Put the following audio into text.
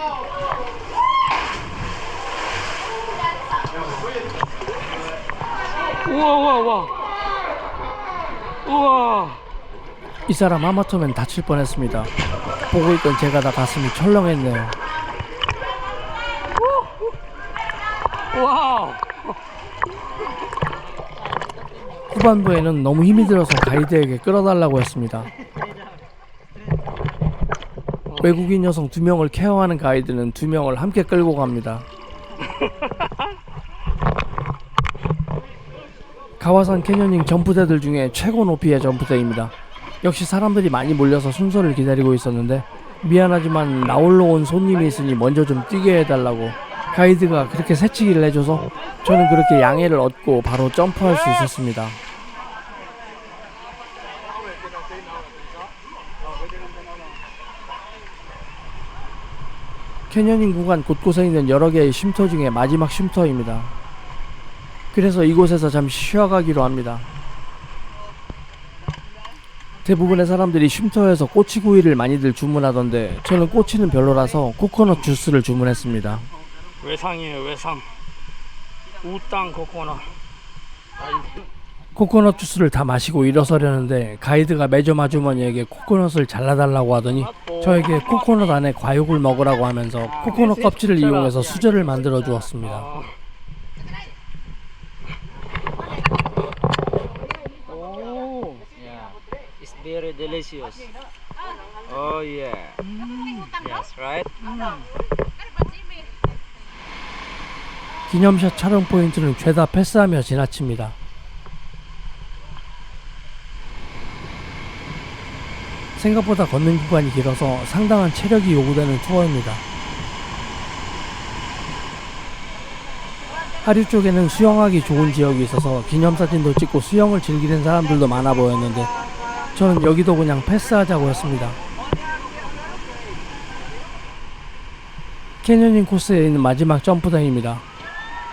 우와, 우와, 우와. 우와. 이 사람 하마터면 다칠 뻔했습니다. 보고 있던 제가 다 가슴이 철렁했네요. 와우. 후반부에는 너무 힘이 들어서 가이드에게 끌어달라고 했습니다. 외국인 여성 두 명을 케어하는 가이드는 두 명을 함께 끌고 갑니다. 가와산 캐녀닝 점프대들 중에 최고 높이의 점프대입니다. 역시 사람들이 많이 몰려서 순서를 기다리고 있었는데 미안하지만 나홀로 온 손님이 있으니 먼저 좀 뛰게 해달라고 가이드가 그렇게 새치기를 해줘서 저는 그렇게 양해를 얻고 바로 점프할 수 있었습니다. 캐녀닝 구간 곳곳에 있는 여러 개의 쉼터 중에 마지막 쉼터입니다. 그래서 이곳에서 잠시 쉬어가기로 합니다. 대부분의 사람들이 쉼터에서 꼬치구이를 많이들 주문하던데 저는 꼬치는 별로라서 코코넛 주스를 주문했습니다. 외상이에요 외상 우땅 코코넛 코코넛 주스를 다 마시고 일어서려는데 가이드가 매점 아주머니에게 코코넛을 잘라달라고 하더니 저에게 코코넛 안에 과육을 먹으라고 하면서 코코넛 껍질을 이용해서 수저를 만들어 주었습니다. 아. 오 Yeah, it's very delicious. Oh yeah. Yes, right? 기념샷 촬영 포인트는 죄다 패스하며 지나칩니다. 생각보다 걷는 구간이 길어서 상당한 체력이 요구되는 투어입니다. 하류 쪽에는 수영하기 좋은 지역이 있어서 기념사진도 찍고 수영을 즐기는 사람들도 많아 보였는데 저는 여기도 그냥 패스하자고 했습니다. 캐녀닝 코스에 있는 마지막?